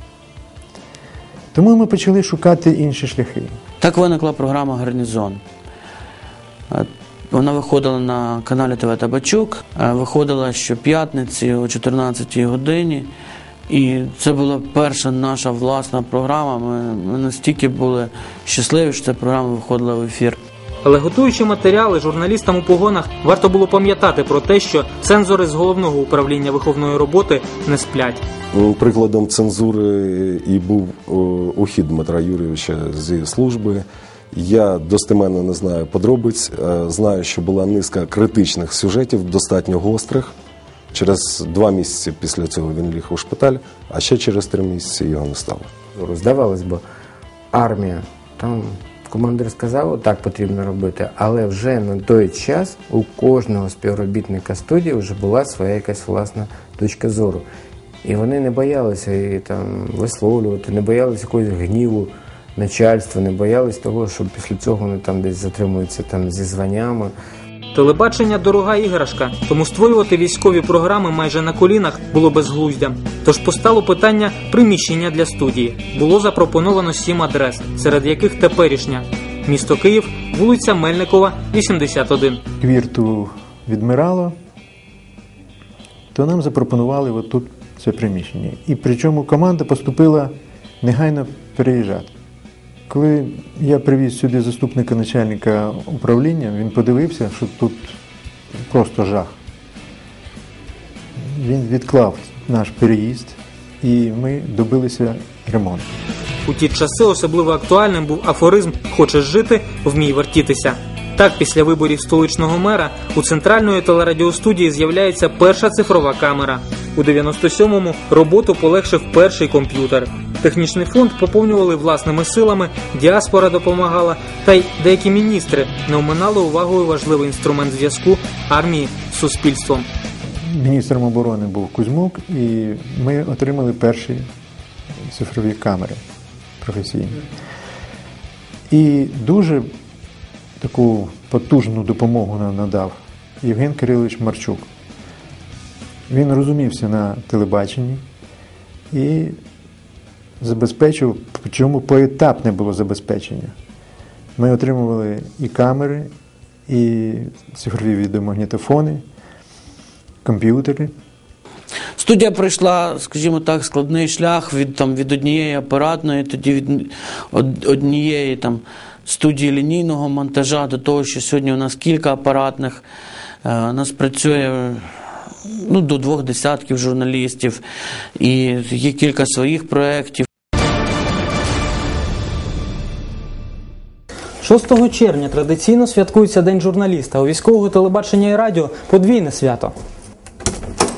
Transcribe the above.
Тому ми почали шукати інші шляхи. Так виникла програма Гарнізон. Е, Вона виходила на каналі ТВ Табачук, е, виходила щоп'ятниці о 14 годині. І це була перша наша власна програма. Ми настільки були щасливі, що ця програма виходила в ефір. Але готуючи матеріали журналістам у погонах, варто було пам'ятати про те, що цензори з головного управління виховної роботи не сплять. Ну, Прикладом цензури і був ухід Дмитра Юрійовича зі служби. Я достеменно не знаю подробиць. е, Знаю, що була низка критичних сюжетів, достатньо гострих. Через два місяці після цього він ліг у шпиталь, а ще через три місяці його не стало. Здавалось би, армія, там командир сказав, так потрібно робити, але вже на той час у кожного співробітника студії вже була своя якась власна точка зору. І вони не боялися її там висловлювати, не боялися якогось гніву начальства, не боялись того, що після цього вони там десь затримуються там зі званнями. Телебачення дорога іграшка, тому створювати військові програми майже на колінах було безглуздям. Тож постало питання приміщення для студії. Було запропоновано сім адрес, серед яких теперішня місто Київ, вулиця Мельникова, 81. Квірту відмирало, то нам запропонували отут це приміщення. І причому команда поступила негайно переїжджати. Коли я привіз сюди заступника начальника управління, він подивився, що тут просто жах. Він відклав наш переїзд, і ми добилися ремонту. У ті часи особливо актуальним був афоризм Хочеш жити, вмій вертітися. Так, після виборів столичного мера у центральної телерадіостудії з'являється перша цифрова камера. У 97-му роботу полегшив перший комп'ютер. Технічний фонд поповнювали власними силами, діаспора допомагала, та й деякі міністри не оминали увагою важливий інструмент зв'язку армії з суспільством. Міністром оборони був Кузьмук, і ми отримали перші цифрові камери професійні. І дуже таку потужну допомогу нам надав Євген Кирилович Марчук. Він розумівся на телебаченні і забезпечив, причому поетапне було забезпечення. Ми отримували і камери, і цифрові відеомагнітофони, комп'ютери. Студія пройшла, скажімо так, складний шлях від там від однієї апаратної, тоді від однієї там студії лінійного монтажа до того, що сьогодні у нас кілька апаратних. Е, У нас працює ну, до двох десятків журналістів, і є кілька своїх проєктів. 6 червня традиційно святкується День журналіста. У військового телебачення і радіо подвійне свято.